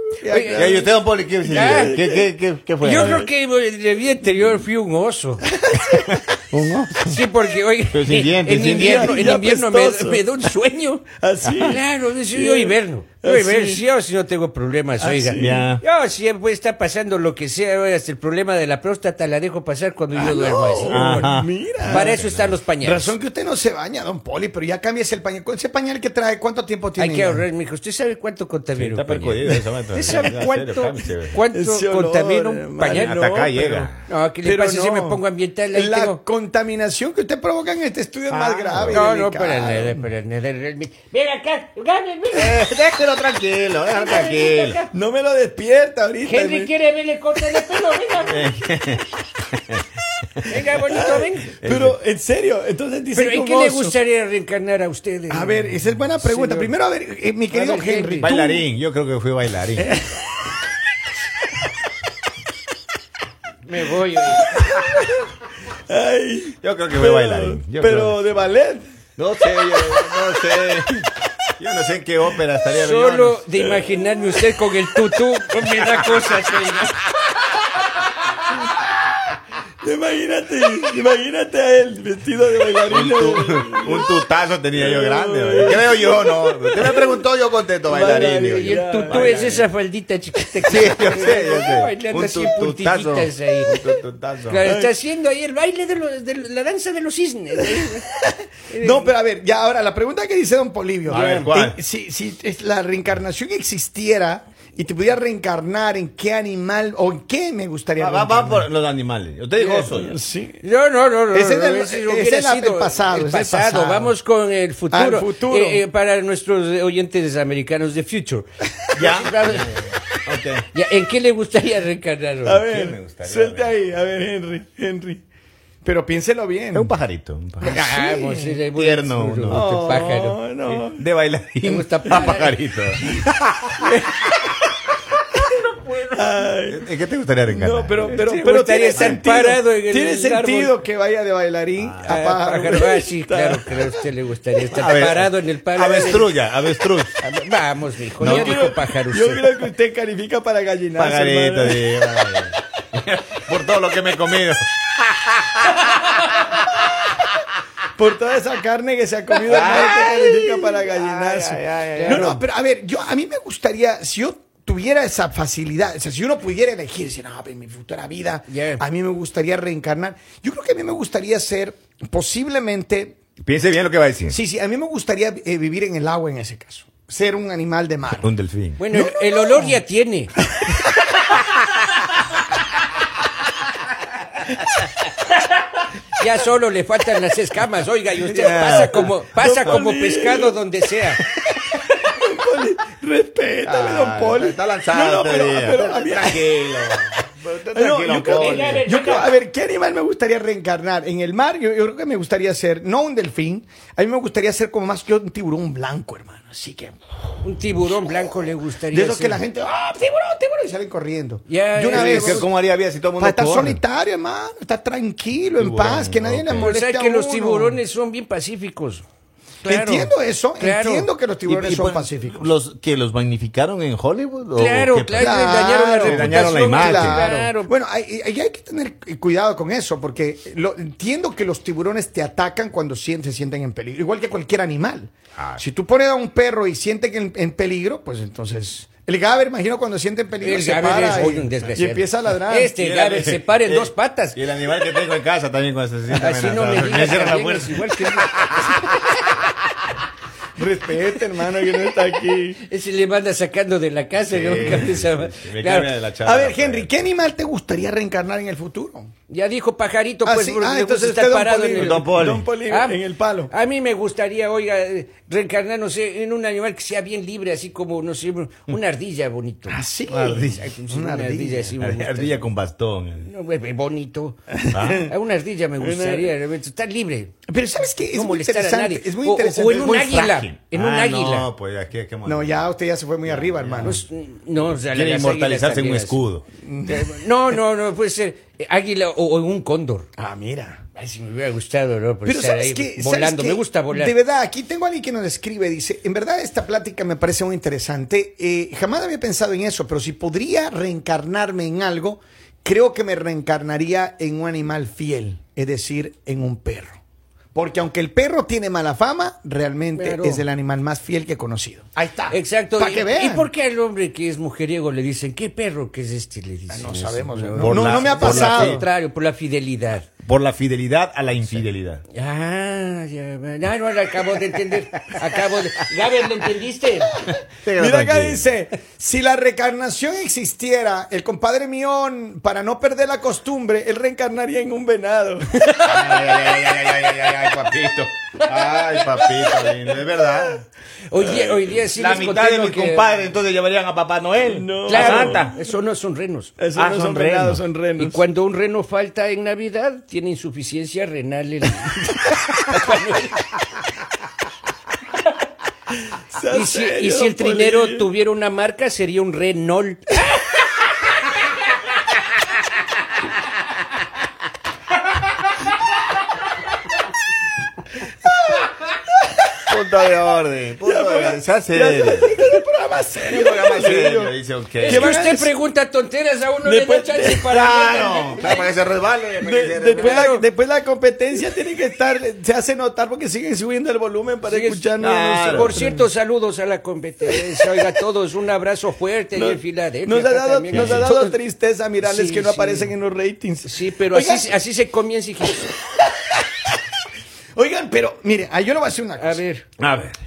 Ya, Oiga, Ya, y usted, don Poli, ¿qué, Ya. qué, qué, qué- qué fue? Yo creo que en la vida anterior fui un oso. Un oso. Sí, porque oiga, Pero sin dientes, en sin invierno, dientes. en invierno me, Apestoso. me da un sueño. Así. Claro, dice, yo hiberno. Yo Así. hiberno, sí, yo sí no tengo problemas, oiga. Ya. Yo siempre está pasando lo que sea, oiga, hasta el problema de la próstata la dejo pasar cuando yo duermo. así. Ajá. Mira. Para eso están los pañales. Razón que usted no se baña, don Poli, pero ya cambies el pañal. ¿Ese pañal que trae? ¿Cuánto tiempo tiene? Hay que ahorrar, mijo. ¿Usted sabe cuánto contamina Está un pañal? percudido esa madre. ¿Usted sabe Ya, serio, cuánto, cámbiese. Ese cuánto olor, contamina un hermano. pañal? Hasta acá No, llega. No, ¿qué le Pero pasa si no. me pongo ambiental? Ahí La tengo- contaminación que usted provoca en este estudio es más grave. Ah, No, y no, delicado. para nada, para nada. realmente. Mira acá, Gabriel, mira. Eh, déjelo tranquilo, déjalo tranquilo. No me lo despierta ahorita. Henry quiere verle corta el pelo, venga. venga, bonito, venga. Pero, en serio, entonces dice Pero ¿en que qué un le oso. gustaría reencarnar a ustedes? A ver, esa es buena pregunta. Señor. Primero, a ver, eh, mi querido ver, Henry. Henry. tú- Bailarín, yo creo que fui bailarín. Me voy. oye. Ay, Yo creo que fui pero, bailarín. Yo pero creo- de ballet. No sé, yo no sé. Yo no sé en qué ópera estaría yo no Solo sé. de imaginarme usted con el tutú me da cosas. oiga. Imagínate, imagínate a él vestido de Un, bailarín. tu- un tutazo tenía yo grande. oye. Creo yo, no. Usted me preguntó, yo contesto bailarín. digo Y yo. el tutú Bailarín. es esa faldita chiquita. Sí, yo sé, yo sé. Bailando así en tutazo. puntillitas ahí. Un tu- tutazo. Claro, está haciendo ahí el baile de, los- de la danza de los cisnes. ¿eh? No, pero a ver, ya ahora la pregunta que dice Don Polivio. A ver, ¿cuál? Eh, Si, si es- la reencarnación existiera y te pudieras reencarnar, ¿en qué animal o en qué me gustaría Va, va, va reencarnarme? por los animales. Usted dijo oso. ya. Sí. No, no, no, no. Ese es no, el- ese ese hubiera es la- el sido pasado, el es el pasado. pasado. Vamos con el futuro. Al futuro. Eh, eh, para nuestros oyentes americanos de Future. Ya. Vamos- Ok. ya, ¿En qué le gustaría reencarnar? A me ver, gustaría suelte ver? ahí, a ver, Henry, Henry. Pero piénselo bien. Es un pajarito. Un pajarito. Vamos, sí. eh, muy Tierno, duro, ¿no? este No, pájaro. no. De bailarín. Me gusta a parar. pajarito. Ay, ¿En qué te gustaría reencarnar? No, pero, pero, Sí, me pero gustaría tiene estar sentido. parado en el tiene árbol. sentido que vaya de bailarín a Ah, pájaro. pájaro. Ah, sí, claro, claro, a usted le gustaría estar A ver, parado en el palo. Avestruz, ya, avestruz. Vamos, mijo, No, ya yo- dijo pájaro. Yo usted. creo que usted califica para gallinazo. Pajarito, hermano. sí, vale. Por todo lo que me he comido. Por toda esa carne que se ha comido, nadie te califica para gallinazo. no, no, pero a ver, yo a mí me gustaría, si yo tuviera esa facilidad, o sea, si uno pudiera elegir, si no, en mi futura vida, Yeah. a mí me gustaría reencarnar. Yo creo que a mí me gustaría ser posiblemente Piense bien lo que va a decir. Sí, sí, a mí me gustaría eh, vivir en el agua en ese caso. Ser un animal de mar. Un delfín. Bueno, el olor ya tiene. Ya solo le faltan las escamas, oiga, y usted Ya. pasa como pasa Don como Poli. pescado donde sea. Respétame, don Poli. Está lanzado. No, no, pero- todavía. pero a mí- tranquilo. Está No, tranquilo, yo creo, Poli. que- yo creo- a ver, ¿qué animal me gustaría reencarnar? En el mar, yo, yo creo que me gustaría ser, no un delfín, a mí me gustaría ser como más que un tiburón blanco, hermano. Así que, Un tiburón blanco le gustaría. de esos ser. que la gente, ¡ah, tiburón, tiburón! Y salen corriendo. Ya, Yo una ya, vez, ya, ¿Cómo haría vida si todo el mundo para estar corre? solitario, hermano, estar tranquilo, en Tiburón, paz, que nadie ok. le Pues Pues moleste sabe a que los uno. tiburones son bien pacíficos. Claro. Entiendo eso, Claro. entiendo que los tiburones Y- y son pues, pacíficos. Los que los magnificaron en Hollywood. ¿o Claro, qué claro, pasa? le dañaron la Claro, le reputación. dañaron la imagen. Claro. Claro. Bueno, ahí ahí hay, que tener cuidado con eso, porque lo- entiendo que los tiburones te atacan cuando sien- se sienten en peligro, igual que cualquier animal. Ah. Si tú pones a un perro y siente que en, en peligro, pues entonces. El gaber, imagino, cuando siente en peligro, El se Gaber para es y, un desgraciado. y empieza a ladrar. Este Y el- Gaber se para en el- dos patas. Eh, Y el animal que tengo en casa también cuando se siente Así no me amenazado. digas cierra la también, puerta. es igual que Respete, hermano, que no está aquí. ese le manda sacando de la casa. Sí, ¿no? Cabeza- sí, me Claro. cambia de la pues. charla. A ver, Henry, ¿qué animal te gustaría reencarnar en el futuro? Ya dijo pajarito, Ah, pues sí, porque ah, le gusta entonces estar usted, don parado Poli. en el- Don Poli. Don Poli, Ah, en el palo. A mí me gustaría, oiga, eh, reencarnar, no sé, en un animal que sea bien libre, así como, no sé, una ardilla bonito. Mm. Ah, sí. Una ardilla. Exacto, sí, Una una ardilla, ardilla. Ah. sí me Ar- gusta. Ardilla con bastón. No, bebé, bonito. A una ardilla me gustaría, realmente, estar libre. Pero ¿sabes qué? Es no muy molestar a interesante. nadie. Es muy O- interesante. O, en es un muy águila. frágil. En un Ah, águila. No, pues aquí es que No, ya usted ya se fue muy arriba, hermano. Pues, no, o sea, Quiere las águilas inmortalizarse en un también, escudo. así. No, no, no, puede ser eh, águila o, o en un cóndor. Ah, mira. Ay, si me hubiera gustado, ¿no? Por Pero estar sabes Pues, ahí que volando, me gusta volar. De verdad, aquí tengo a alguien que nos escribe, dice, en verdad esta plática me parece muy interesante. Eh, jamás había pensado en eso, pero si podría reencarnarme en algo, creo que me reencarnaría en un animal fiel, es decir, en un perro. Porque aunque el perro tiene mala fama, realmente Claro. es el animal más fiel que he conocido. Ahí está. Exacto. Para ¿Y- que vean. ¿Y por qué al hombre que es mujeriego le dicen, qué perro que es este? Le dicen. Ah, No eso. sabemos. No, Por no- la- no me ha por la Al pasado. fe. contrario, por la fidelidad. Por la fidelidad a la infidelidad. Ah, ya, va. no, no, lo acabo de entender. Acabo de. Gaber, ¿lo entendiste? Déjalo Mira acá tranquilo. dice, si la reencarnación existiera, el compadre Mion, para no perder la costumbre, él reencarnaría en un venado. Ay, ay, ay, ay, ay, ay, ay, ay, papito. Ay, papito, lindo, es verdad. Hoy día, hoy día sí la les mitad conté de lo mis que- compadres entonces llevarían a Papá Noel. No. Claro, A Santa. eso no son renos. Eso Ah, no son son venados, renos. son Y cuando un reno falta en Navidad, tiene insuficiencia renal. el- y, si, y si el trinero tuviera una marca, sería un renol. Punto de orden. Punto de orden. Se hace. serio, programa serio, dice, ok. Es que Llevar- usted pregunta tonteras a uno Después- le da chance para. Claro, claro, para que se resbale. para que se resbale. después, la, después la competencia tiene que estar, se hace notar porque siguen subiendo el volumen para Sigue- escucharnos. Claro. nosotros. Por cierto, saludos a la competencia. Oiga, a todos un abrazo fuerte y en Filadelfia. Nos ha acá dado, también. nos ha dado tristeza mirarles Sí, que no sí. aparecen en los ratings. Sí, pero Oigan, así, así se comienza. hijitos. Oigan, pero mire, ah, yo le voy a decir una cosa. A ver. A ver.